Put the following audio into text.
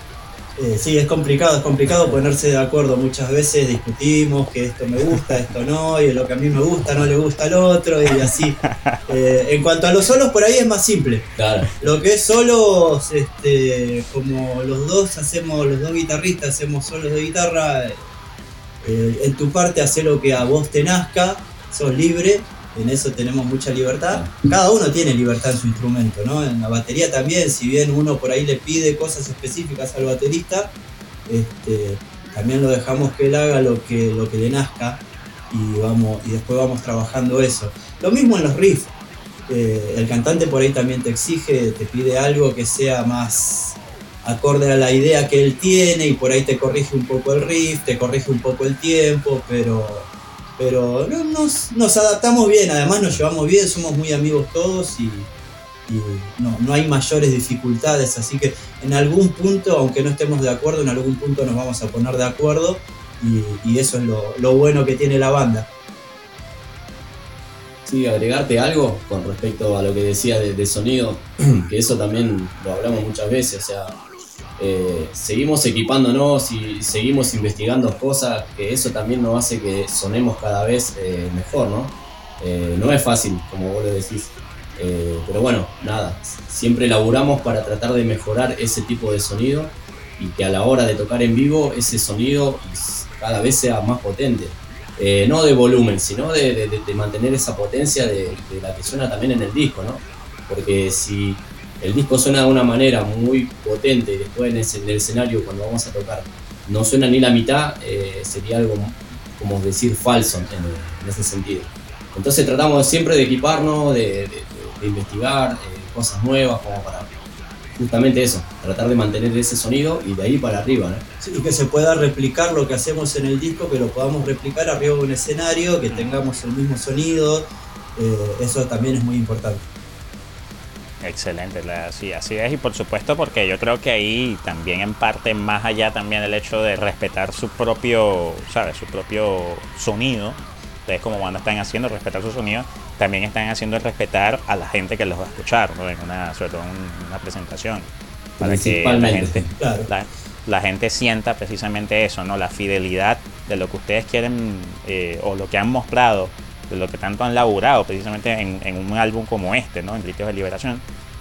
Eh, sí, es complicado, es complicado ponerse de acuerdo. Muchas veces discutimos que esto me gusta, esto no, y lo que a mí me gusta no le gusta al otro, y así. Eh, en cuanto a los solos, por ahí es más simple. Lo que es solos, este, como los dos hacemos, los dos guitarristas hacemos solos de guitarra, eh, en tu parte hace lo que a vos te nazca, sos libre, en eso tenemos mucha libertad. Cada uno tiene libertad en su instrumento, ¿no? En la batería también, si bien uno por ahí le pide cosas específicas al baterista, este, también lo dejamos que él haga lo que, lo que le nazca y, vamos, y después vamos trabajando eso. Lo mismo en los riffs. Eh, el cantante por ahí también te exige, te pide algo que sea más acorde a la idea que él tiene y por ahí te corrige un poco el riff, te corrige un poco el tiempo, pero pero nos, adaptamos bien, además nos llevamos bien, somos muy amigos todos y, y no, no hay mayores dificultades, así que en algún punto, aunque no estemos de acuerdo, en algún punto nos vamos a poner de acuerdo y, eso es lo, bueno que tiene la banda. Sí, agregarte algo con respecto a lo que decía de, sonido, que eso también lo hablamos muchas veces, o sea, eh, seguimos equipándonos y seguimos investigando cosas, que eso también nos hace que sonemos cada vez eh, mejor, ¿no? Eh, no es fácil, como vos lo decís, pero bueno, nada, siempre laburamos para tratar de mejorar ese tipo de sonido y que a la hora de tocar en vivo ese sonido cada vez sea más potente. Eh, no de volumen, sino de, mantener esa potencia de, la que suena también en el disco, ¿no? Porque si el disco suena de una manera muy potente y después en el, escenario cuando vamos a tocar no suena ni la mitad, eh, sería algo como decir falso en, ese sentido. Entonces tratamos siempre de equiparnos, de, investigar eh, cosas nuevas como para justamente eso, tratar de mantener ese sonido y de ahí para arriba. ¿no? Sí, y que se pueda replicar lo que hacemos en el disco, que lo podamos replicar arriba de un escenario, que tengamos el mismo sonido, eh, eso también es muy importante. Excelente, sí, así es y por supuesto porque yo creo que ahí también en parte más allá también el hecho de respetar su propio, ¿sabes? Su propio sonido, ustedes como banda están haciendo respetar su sonido, también están haciendo respetar a la gente que los va a escuchar, ¿no? en una, sobre todo en una presentación, para que la gente, la, gente sienta precisamente eso, ¿no? la fidelidad de lo que ustedes quieren eh, o lo que han mostrado, de lo que tanto han laburado precisamente en, un álbum como este, ¿no? en Gritos de Liberación,